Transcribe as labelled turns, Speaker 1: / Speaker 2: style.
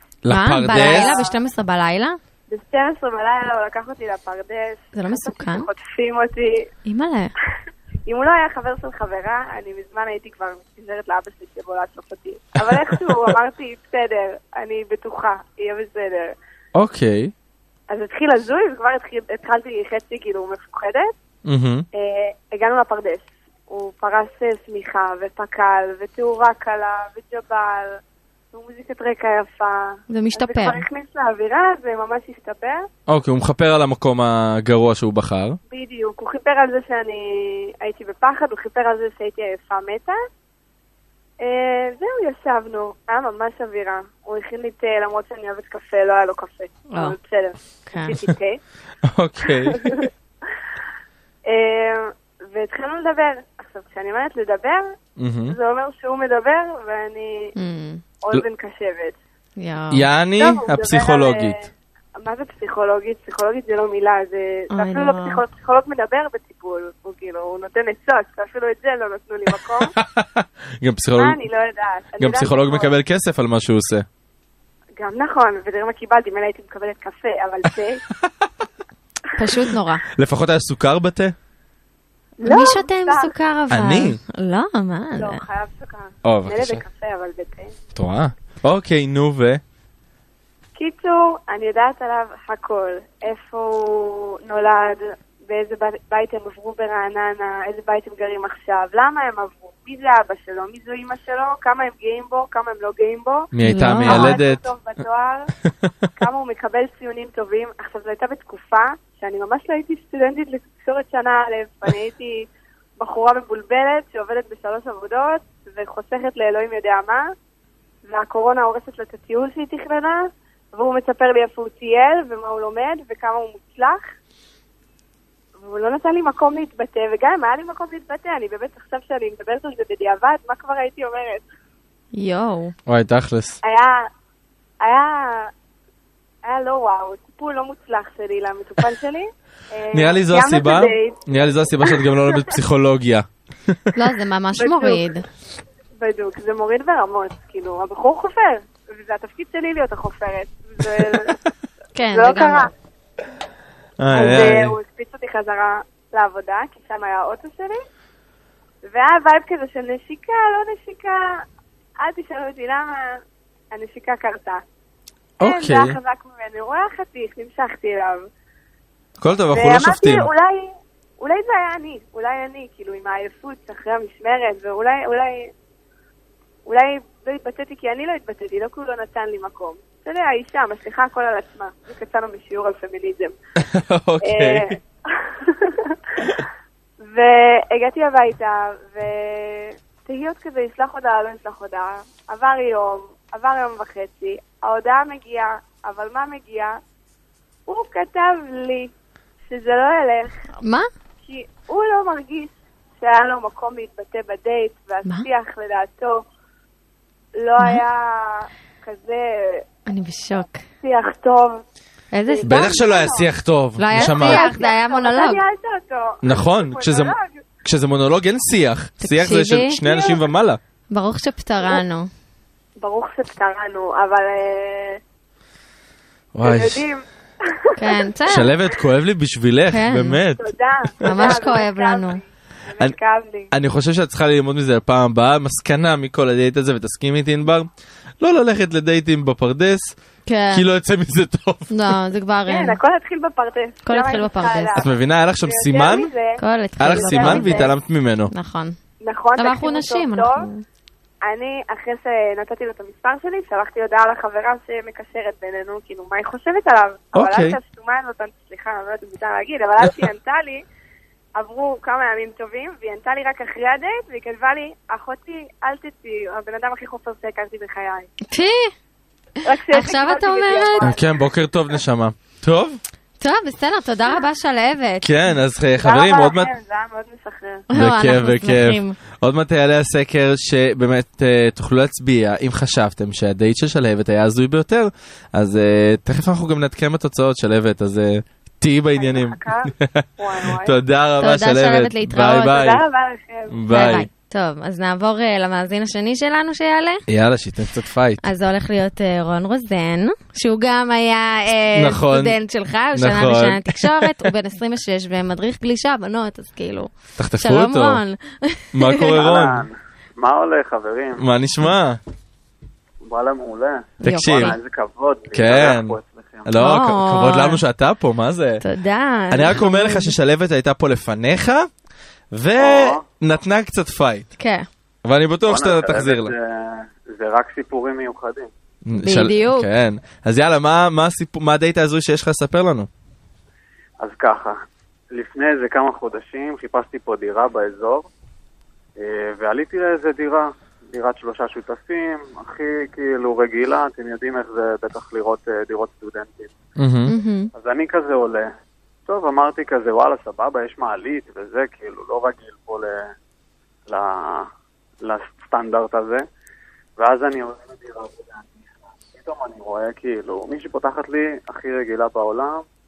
Speaker 1: מה?
Speaker 2: לפרדס.
Speaker 1: בלילה? ב-12 בלילה?
Speaker 3: ב-12 בלילה הוא לקח אותי לפרדס.
Speaker 1: זה לא מסוכן?
Speaker 3: חוטפים אותי.
Speaker 1: אימא'לה.
Speaker 3: אם הוא לא היה חבר של חברה, אני מזמן הייתי כבר מתקשרת לאבא שלי שיבוא לאסוף אותי. אבל איכשהו אמרתי, בסדר, אני בטוחה, יהיה בסדר.
Speaker 2: אוקיי.
Speaker 3: אז התחיל הזוי, וכבר התחיל- התחלתי חצי כאילו מפוחדת.
Speaker 2: מהמם.
Speaker 3: אה, הגענו לפרדס. הוא פרס אה, שמיכה, ופקל, ותאורה קלה, וג'בל, ומוזיקת רקע יפה.
Speaker 1: זה
Speaker 3: אז זה
Speaker 1: משתפר.
Speaker 3: כבר הכניס לאווירה, זה ממש השתפר.
Speaker 2: אוקיי, הוא מכפר על המקום הגרוע שהוא בחר.
Speaker 3: בדיוק, הוא חיפר על זה שאני הייתי בפחד, הוא חיפר על זה שהייתי עייפה מתה. אה, זהו, ישבנו, היה ממש אווירה. הוא הכין לי תה, למרות שאני אוהבת קפה, לא היה לו קפה.
Speaker 1: אה.
Speaker 3: אבל בסדר,
Speaker 1: כן.
Speaker 3: עשיתי תה.
Speaker 2: אוקיי.
Speaker 3: אה, והתחלנו לדבר. עכשיו, כשאני אומרת לדבר,
Speaker 2: מהמם.
Speaker 3: זה אומר שהוא מדבר ואני
Speaker 1: אמ,
Speaker 3: אוזן קשבת.
Speaker 1: יואו.
Speaker 2: יעני
Speaker 3: טוב, הוא מדבר על,
Speaker 2: הפסיכולוגית.
Speaker 3: אה, מה זה פסיכולוגית? פסיכולוגית זה לא מילה, זה זה
Speaker 1: אוי,
Speaker 3: אפילו לא
Speaker 1: לא.
Speaker 3: פסיכולוג, פסיכולוג מדבר בטיפול, הוא כאילו, הוא נותן עצות, ואפילו את זה לא נתנו לי מקום.
Speaker 2: גם פסיכולוג-
Speaker 3: מה, אני לא יודעת. אני
Speaker 2: גם
Speaker 3: יודעת
Speaker 2: פסיכולוג
Speaker 3: לקרוא.
Speaker 2: מקבל כסף על מה שהוא עושה.
Speaker 3: גם נכון, ותראה מה קיבלתי, מילא הייתי מקבלת קפה, אבל זה...
Speaker 1: פשוט נורא.
Speaker 2: לפחות היה סוכר בתה?
Speaker 3: לא,
Speaker 1: מי שותה עם
Speaker 3: סתם.
Speaker 1: סוכר אבל?
Speaker 2: אני?
Speaker 1: לא, מה
Speaker 3: לא,
Speaker 1: זה?
Speaker 3: חייב סוכר.
Speaker 2: או,
Speaker 3: מילא
Speaker 2: בבקשה.
Speaker 3: בקפה, אבל בתה.
Speaker 2: את רואה? אוקיי, נו ו...
Speaker 3: קיצור, אני יודעת עליו הכל. איפה הוא נולד, באיזה ב- בית הם עברו ברעננה, איזה בית הם גרים עכשיו, למה הם עברו, מי זה אבא שלו, מי זו אימא שלו, כמה הם גאים בו, כמה הם לא גאים בו.
Speaker 2: מי הייתה
Speaker 1: לא.
Speaker 3: כמה הוא
Speaker 2: המיילדת?
Speaker 3: טוב בתואר, כמה הוא מקבל ציונים טובים. עכשיו, זו הייתה בתקופה שאני ממש לא הייתי סטודנטית לתקשורת שנה א', אני הייתי בחורה מבולבלת שעובדת בשלוש עבודות וחוסכת לאלוהים יודע מה, והקורונה הורסת לו את הטיול שהיא תכננה, והוא מספר לי איפה הוא טייל ומה הוא לומד וכמה הוא מוצלח. והוא לא נתן לי מקום להתבטא, וגם אם היה לי מקום להתבטא, אני באמת עכשיו שאני מדברת על זה בדיעבד, מה כבר הייתי אומרת?
Speaker 1: יואו.
Speaker 2: וואי, תכלס.
Speaker 3: היה, היה, היה לא וואו, טיפול לא מוצלח שלי למטופל שלי. אה,
Speaker 2: נראה לי זו
Speaker 3: סיימנו את
Speaker 2: הסיבה,
Speaker 3: הדייט,
Speaker 2: נראה לי זו הסיבה שאת גם לא לומדת פסיכולוגיה.
Speaker 1: לא, זה ממש
Speaker 3: בדיוק.
Speaker 1: מוריד.
Speaker 3: בדיוק, זה מוריד ברמות, כאילו, הבחור חופר, וזה התפקיד שלי להיות החופרת. זה
Speaker 1: כן,
Speaker 3: זה לא
Speaker 1: לגמרי.
Speaker 3: קרה. אז
Speaker 2: איי,
Speaker 3: אה,
Speaker 2: איי.
Speaker 3: הוא הקפיץ אותי חזרה לעבודה, כי שם היה האוטו שלי, והיה וייב כזה של נשיקה, לא נשיקה, אל תשאלו אותי למה, הנשיקה קרתה. כן, זה
Speaker 2: אוקיי,
Speaker 3: היה חזק ממני, הוא היה חתיך, נמשכתי אליו.
Speaker 2: הכל טוב, אנחנו לא שופטים.
Speaker 3: ואמרתי, אולי, אולי זה היה אני, אולי אני, כאילו, עם העייפות אחרי המשמרת, ואולי, אולי, אולי לא התבטאתי כי אני לא התבטאתי, לא כי הוא לא נתן לי מקום. אתה יודע, האישה משליכה הכל על עצמה. בדיוק יצאנו משיעור על פמיניזם.
Speaker 2: אוקיי.
Speaker 3: אה, והגעתי הביתה, ותהיות כזה, ישלח הודעה, לא ישלח הודעה. עבר יום, עבר יום וחצי, ההודעה מגיעה, אבל מה מגיע? הוא כתב לי שזה לא ילך,
Speaker 1: מה?
Speaker 3: כי הוא לא מרגיש שהיה לו מקום להתבטא בדייט, והשיח לדעתו לא היה כזה
Speaker 1: אני בשוק.
Speaker 3: שיח טוב.
Speaker 1: איזה סתם.
Speaker 2: בטח שלא היה שיח טוב,
Speaker 1: לא היה
Speaker 2: נשמה.
Speaker 1: שיח, זה היה מונולוג.
Speaker 3: אתה ניהלת אותו.
Speaker 2: נכון,
Speaker 3: הוא
Speaker 2: כשזה-
Speaker 3: מונולוג.
Speaker 2: כשזה מונולוג אין שיח, שיח זה של
Speaker 1: תקשיבי.
Speaker 2: שני אנשים ומעלה.
Speaker 1: ברוך שפטרנו.
Speaker 3: ברוך שקראנו, אבל אה,
Speaker 2: וואי,
Speaker 3: אתם יודעים,
Speaker 1: כן, בסדר.
Speaker 2: שלוות, כואב לי בשבילך,
Speaker 1: כן.
Speaker 2: באמת.
Speaker 3: תודה.
Speaker 1: ממש
Speaker 3: תודה,
Speaker 1: כואב
Speaker 3: באמת
Speaker 1: לנו.
Speaker 3: כאב לי,
Speaker 2: אני-
Speaker 3: באמת כאב לי.
Speaker 2: אני חושב שאת צריכה ללמוד מזה לפעם הבאה, מסקנה מכל הדייט הזה, ותסכימי איתי ענבר, לא ללכת לדייטים בפרדס,
Speaker 1: כן.
Speaker 2: כי לא יצא מזה טוב.
Speaker 1: לא, זה כבר...
Speaker 3: כן,
Speaker 1: אה,
Speaker 3: הכל התחיל בפרדס. לא
Speaker 1: הכל
Speaker 3: גם
Speaker 1: התחיל
Speaker 3: אני צריכה
Speaker 1: בפרדס.
Speaker 3: עליו.
Speaker 2: את מבינה, היה לך שם
Speaker 3: ויותר
Speaker 2: סימן,
Speaker 3: אה, מזה,
Speaker 1: הכל התחיל.
Speaker 2: היה לך
Speaker 1: בבית.
Speaker 2: סימן
Speaker 3: מזה.
Speaker 2: והתעלמת ממנו.
Speaker 1: נכון.
Speaker 3: נכון,
Speaker 1: אבל אנחנו
Speaker 3: תקשיבו
Speaker 1: נשים,
Speaker 3: טוב טוב.
Speaker 1: אנחנו...
Speaker 3: אני, אחרי שנתתי לו את המספר שלי, שלחתי הודעה לחברה שמקשרת בינינו, כאילו, מה היא חושבת עליו? אבל
Speaker 2: אוקיי.
Speaker 3: אז הסתומה הזאת, אני- סליחה, אני לא יודעת אם מותר להגיד, אבל אז שהיא ענתה לי, עברו כמה ימים טובים, והיא ענתה לי רק אחרי הדייט, והיא כתבה לי, אחותי, אל תצאי, הבן אדם הכי חופר שהכרתי בחיי.
Speaker 1: פי!
Speaker 3: רק שיש לי
Speaker 1: עכשיו
Speaker 3: קיבלתי
Speaker 1: אתה אומרת?
Speaker 3: בדיעבד.
Speaker 2: כן, בוקר טוב, נשמה. טוב?
Speaker 1: טוב, בסדר, תודה רבה שלהבת.
Speaker 2: כן, אז ח-
Speaker 3: תודה
Speaker 2: חברים,
Speaker 3: רבה
Speaker 2: עוד מעט...
Speaker 3: לכם, זה היה מאוד משחרר.
Speaker 1: וואו, לא, אנחנו
Speaker 2: בכיף, בכיף.
Speaker 1: שמחים.
Speaker 2: עוד מעט יעלה הסקר שבאמת אה, תוכלו להצביע אם חשבתם שהדייט של שלהבת היה הזוי ביותר, אז אה, תכף אנחנו גם נעדכן בתוצאות שלהבת, אז אה, תהיי בעניינים.
Speaker 3: מחכה. וואי, וואי.
Speaker 2: תודה רבה
Speaker 1: תודה, שלהבת,
Speaker 2: שלהבת,
Speaker 1: להתראות.
Speaker 2: ביי
Speaker 3: תודה רבה לכם.
Speaker 2: ביי. ביי.
Speaker 1: טוב, אז נעבור אה, למאזין השני שלנו שיעלה.
Speaker 2: יאללה, שייתן קצת פייט.
Speaker 1: אז זה הולך להיות אה, רון רוזן, שהוא גם היה אה,
Speaker 2: נכון.
Speaker 1: סטודנט שלך, הוא שנה
Speaker 2: נכון.
Speaker 1: ראשונה לתקשורת, הוא בן 26 ומדריך גלישה, בנות, אז כאילו,
Speaker 2: תחטפו
Speaker 1: שלום
Speaker 2: אותו.
Speaker 1: רון.
Speaker 2: מה קורה רון?
Speaker 4: אהלן, מה הולך חברים?
Speaker 2: מה נשמע?
Speaker 4: וואלה מעולה.
Speaker 2: תקשיב.
Speaker 4: וואלה, איזה כבוד.
Speaker 2: כן.
Speaker 4: להתארח פה אצלכם.
Speaker 2: לא,
Speaker 1: רון.
Speaker 2: כ- כבוד לנו שאתה פה, מה זה?
Speaker 1: אה. תודה.
Speaker 2: אני רק אומר לך ששלהבת הייתה פה לפניך, ונתנה קצת פייט.
Speaker 1: כן,
Speaker 2: ואני בטוח
Speaker 4: בואנה,
Speaker 2: שאתה תחזיר לה.
Speaker 4: זה- זה רק סיפורים מיוחדים.
Speaker 2: של-
Speaker 1: בדיוק.
Speaker 2: כן. אז יאללה, מה- מה הסיפור- מה הדייט ההזוי שיש לך לספר לנו?
Speaker 4: אז ככה, לפני איזה כמה חודשים חיפשתי פה דירה באזור, אה, ועליתי לאיזה דירה, דירת שלושה שותפים, הכי כאילו רגילה, אתם יודעים איך זה בטח לראות אה, דירות סטודנטים.
Speaker 1: מהמם.
Speaker 4: אז אני כזה עולה. טוב, אמרתי כזה, וואלה, סבבה, יש מעלית וזה, כאילו, לא רגיל פה ל... ל... לסטנדרט הזה. ואז אני עולה לדירה ואני... פתאום אני רואה, כאילו, מישהי פותחת לי הכי רגילה בעולם,